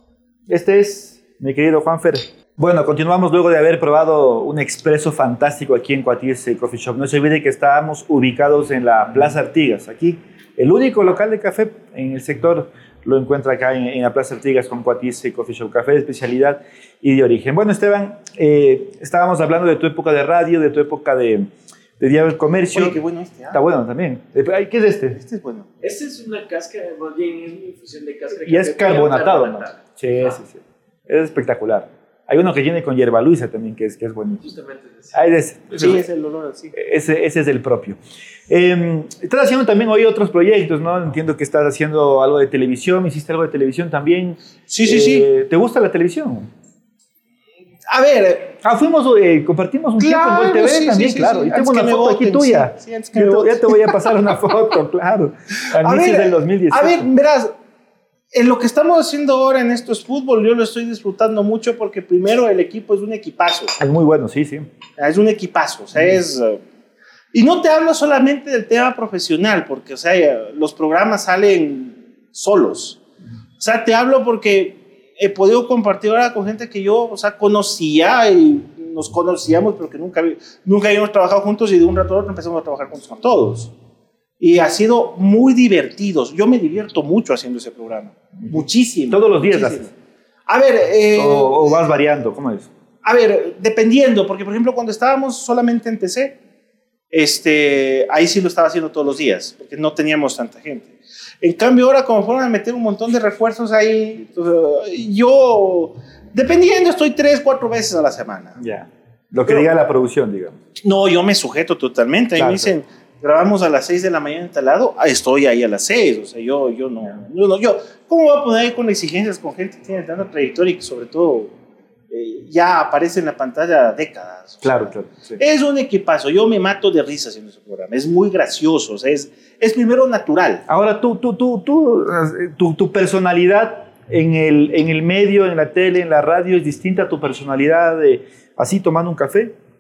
Este es mi querido Juanfer. Bueno, continuamos luego de haber probado un expreso fantástico aquí en Cuatis eh, Coffee Shop. No se olvide que estábamos ubicados en la Plaza Artigas, aquí. El único local de café en el sector lo encuentra acá en, en la Plaza Artigas con Cuatis eh, Coffee Shop, café de especialidad y de origen. Bueno, Esteban, eh, estábamos hablando de tu época de radio, de tu época de, de Diario del Comercio. Oye, qué bueno este, ¿ah? Está bueno también. Eh, ay, ¿Qué es este? Este es bueno. Esta es una cáscara, más bien es una infusión de cáscara. Y es carbonatado, ¿no? Carbonatada. Sí, sí, sí. Es espectacular. Hay uno que viene con hierba luisa también, que es, que es buenísimo. Justamente es Ah, es ese. Sí, es el olor así. Ese, ese es el propio. Eh, estás haciendo también hoy otros proyectos, ¿no? Entiendo que estás haciendo algo de televisión, hiciste algo de televisión también. Sí, sí, sí. Eh, ¿Te gusta la televisión? A ver, Ah, fuimos, eh, compartimos un tiempo en Gol TV sí, también, sí, sí, claro. sí. Y Antes tengo una que me foto aquí voten, tuya. sí, sí, antes que me Yo te, ya voten. te voy a pasar una foto, claro. A inicios del 2018. a ver, verás, en lo que estamos haciendo ahora en esto es fútbol, yo lo estoy disfrutando mucho porque primero el equipo es un equipazo, Es muy bueno, sí, sí. Ah, es un equipazo, o sea, es... eh, Y no te hablo solamente del tema profesional, porque, o sea, eh, los programas salen solos. O sea, te hablo porque he podido compartir ahora con gente que yo, o sea, conocía y nos conocíamos, pero que nunca, habí- nunca habíamos trabajado juntos y de un rato a otro empezamos a trabajar juntos con todos. Y ha sido muy divertidos. Yo me divierto mucho haciendo ese programa. Muchísimo. Todos los días muchísimo. haces. A ver, eh, O, o vas variando, ¿cómo es? a ver, dependiendo, porque por ejemplo cuando estábamos solamente en TC, este, ahí sí lo estaba haciendo todos los días, porque no teníamos tanta gente. En cambio ahora como fueron a meter un montón de refuerzos ahí, eh, yo, dependiendo, estoy tres, cuatro veces a la semana. Ya. Lo que Pero- diga la producción, digamos. No, yo me sujeto totalmente. Ahí Claro, me dicen, grabamos a las 6 de la mañana en Talado, ah, estoy ahí a las 6, o sea, yo, yo no, yo no, yo, ¿cómo voy a poner ahí con exigencias con gente que tiene tanta trayectoria y que sobre todo eh, ya aparece en la pantalla décadas? O Claro, sea, claro. sí. Es un equipazo, yo me mato de risas en ese programa, es muy gracioso, o sea, es, es primero natural. Ahora, tú, tú, tú, tú, eh, tu, tu personalidad en el, en el medio, en la tele, en la radio, es distinta a tu personalidad de así tomando un café.